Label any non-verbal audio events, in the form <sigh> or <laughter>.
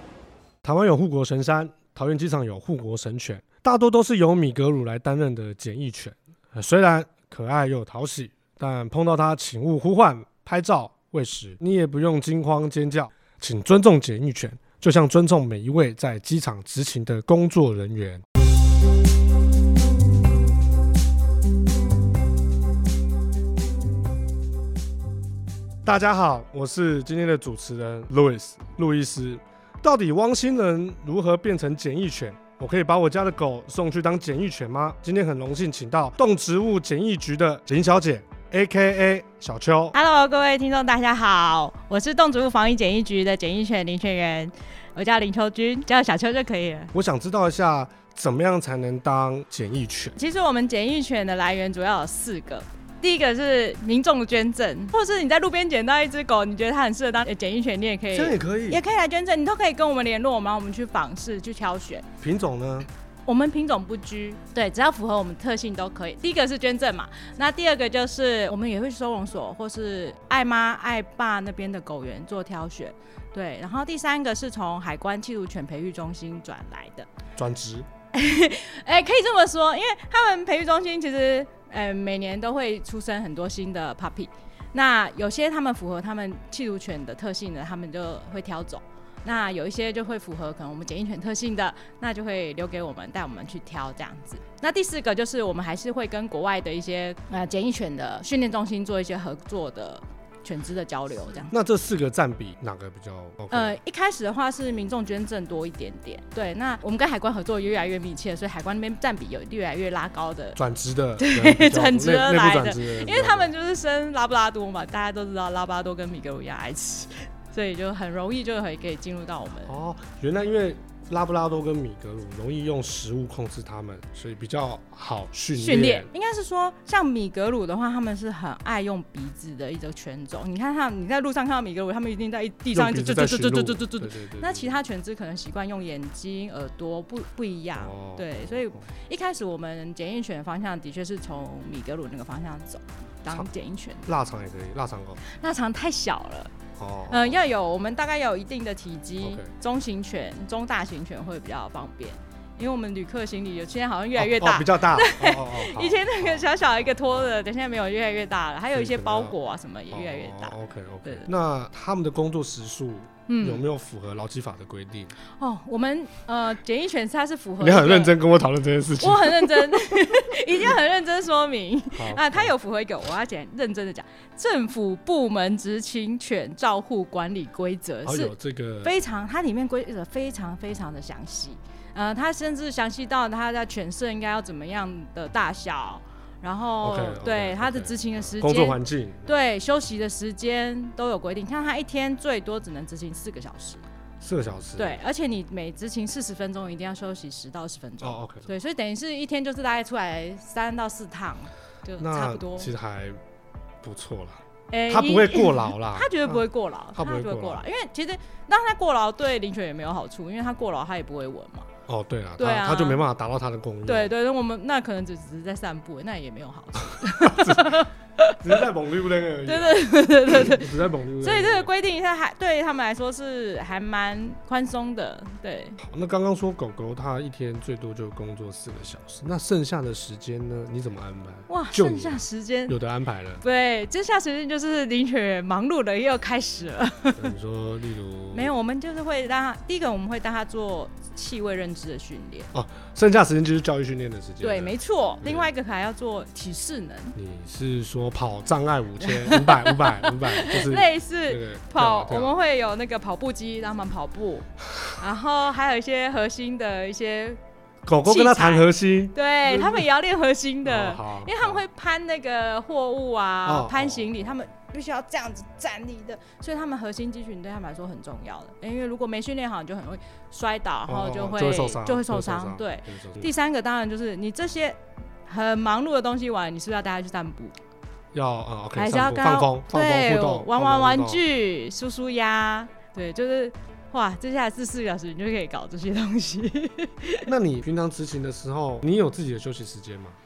台湾有护国神山，桃园机场有护国神犬，大多都是由米格鲁来担任的检疫犬。呃虽然可爱又讨喜，但碰到它请勿呼唤、拍照、喂食，你也不用惊慌尖叫，请尊重检疫犬，就像尊重每一位在机场执勤的工作人员。大家好，我是今天的主持人 Louis 路易斯。到底汪星人如何变成检疫犬？我可以把我家的狗送去当检疫犬吗？今天很荣幸请到动植物检疫局的林小姐，A.K.A 小秋。 Hello，各位听众，大家好，我是动植物防疫检疫局的检疫犬林犬员，我叫林秋君，叫小秋就可以了。我想知道一下，怎么样才能当检疫犬？其实我们检疫犬的来源主要有四个。第一个是民众的捐赠，或是你在路边捡到一只狗，你觉得它很适合当呃检疫犬，你也可以，这样也可以也。可以来捐赠，你都可以跟我们联络，然后我们去访视、去挑选。品种呢？我们品种不拘，对，只要符合我们特性都可以。第一个是捐赠嘛，那第二个就是我们也会去收容所或是爱妈爱爸那边的狗园做挑选，对。然后第三个是从海关缉毒犬培育中心转来的，转职？哎、可以这么说，因为他们培育中心其实，呃，每年都会出生很多新的 puppy。那有些他们符合他们弃乳犬的特性的，他们就会挑走；那有一些就会符合可能我们检疫犬特性的，那就会留给我们带我们去挑这样子。那第四个就是我们还是会跟国外的一些呃检疫犬的训练中心做一些合作的犬只的交流这样。那这四个占比哪个比较 OK？、呃，一开始的话是民众捐赠多一点点，对。那我们跟海关合作越来越密切，所以海关那边占比有越来越拉高的，转职的人比较多，转职内内而部来的转职的人比较多，因为他们就是生拉布拉多嘛，大家都知道拉布拉多跟米格鲁一样爱吃，所以就很容易就可以可以进入到我们。哦，原来因为拉布拉多跟米格鲁容易用食物控制它们，所以比较好训训练。应该是说，像米格鲁的话，他们是很爱用鼻子的一个犬种。你看他，你在路上看到米格鲁，他们一定在一地上用就鼻子就就在寻就就路。就对就对就就。对那其他犬只可能习惯用眼睛、耳朵，不不一样。哦对所以一开始我们检疫犬的方向的确是从米格鲁那个方向走，好当检疫犬。腊肠也可以，腊肠狗。腊肠太小了，哦，嗯、要有我们大概要有一定的体积 OK 中型犬、中大型犬会比较方便，因为我们旅客行李有现在好像越来哦越哦大，比较大。哦哦哦，好以前那个小小一个拖的，等现在没有，越来越大了。还有一些包裹啊什么也越来越大。 OK 对 OK 对。那他们的工作时数哦有嗯，没有符合劳基法的规定？哦，我们呃检疫犬它是符合，你很认，真跟我讨论这件事情我。很认真， <laughs> 一定要很认真说明好啊。它有符合一个，我要讲认真的讲，政府部门执勤犬照护管理规则好是有这个非常，它里面规则非常非常的详细，呃，它甚至详细到它的犬舍应该要怎么样的大小，然后 OK，OK，对它的 OK 执勤的时工作间，环境。对休息的时间都有规定，像它一天最多只能执勤四个小时，四个小时。。对，而且你每执勤四十分钟一定要休息十到二十分钟，哦，OK。对，所以等于是一天就是大概出来三到四趟，就差那不多。其实还不错啦，诶他不会过劳啦。啊 <laughs> 他绝对不会过劳，他不会绝对过过劳劳，因为其实让他过劳对林犬也没有好处，因为他过劳他也不会闻嘛。哦，对了，对他啊他就没办法达到他的功用，对，对，那我们那可能只只是在散步，那也没有好处。只是在猛溜人而已，对对对对对，只是在猛溜人。所以这个规定它还对他们来说是还蛮宽松的，对。好，那刚刚说狗狗它一天最多就工作四个小时，那剩下的时间呢？你怎么安排？哇，就剩你下时间。，有的安排了对，这下时间就是林犬员忙碌的又开始了。呃你说例如 <laughs> 没有，我们就是会让他，第一个我们会带他做气味认知的训练，剩下时间就是教育训练的时间。对，没。错。对另外一个还要做体适能，你是说跑障碍五千五百五百五百，就是 <laughs> 类那似个跑，对我啊们会有那个跑步机让他们 <laughs> 跑步，然后还有一些核心的一些，狗狗跟它谈核心对他们也要练核心哦的，好因为他们会攀那个货物啊哦，攀行李，他们必须要这样子站立的，所以他们核心肌群对他们来说很重要的。因为如果没训练好，你就很容易摔倒，然后就哦会就会受伤，就会受受伤。对，，就会受伤第三个当然就是你这些很忙碌的东西完，你是不是要带他去散步？要啊，OK，还是散要步跟放他风放风对互动，玩放风玩互玩动。具、舒舒压，对，就是哇，接下来是四个小时，你就可以搞这些东西。 <laughs> 那你平常执勤的时候，你有自己的休息时间吗？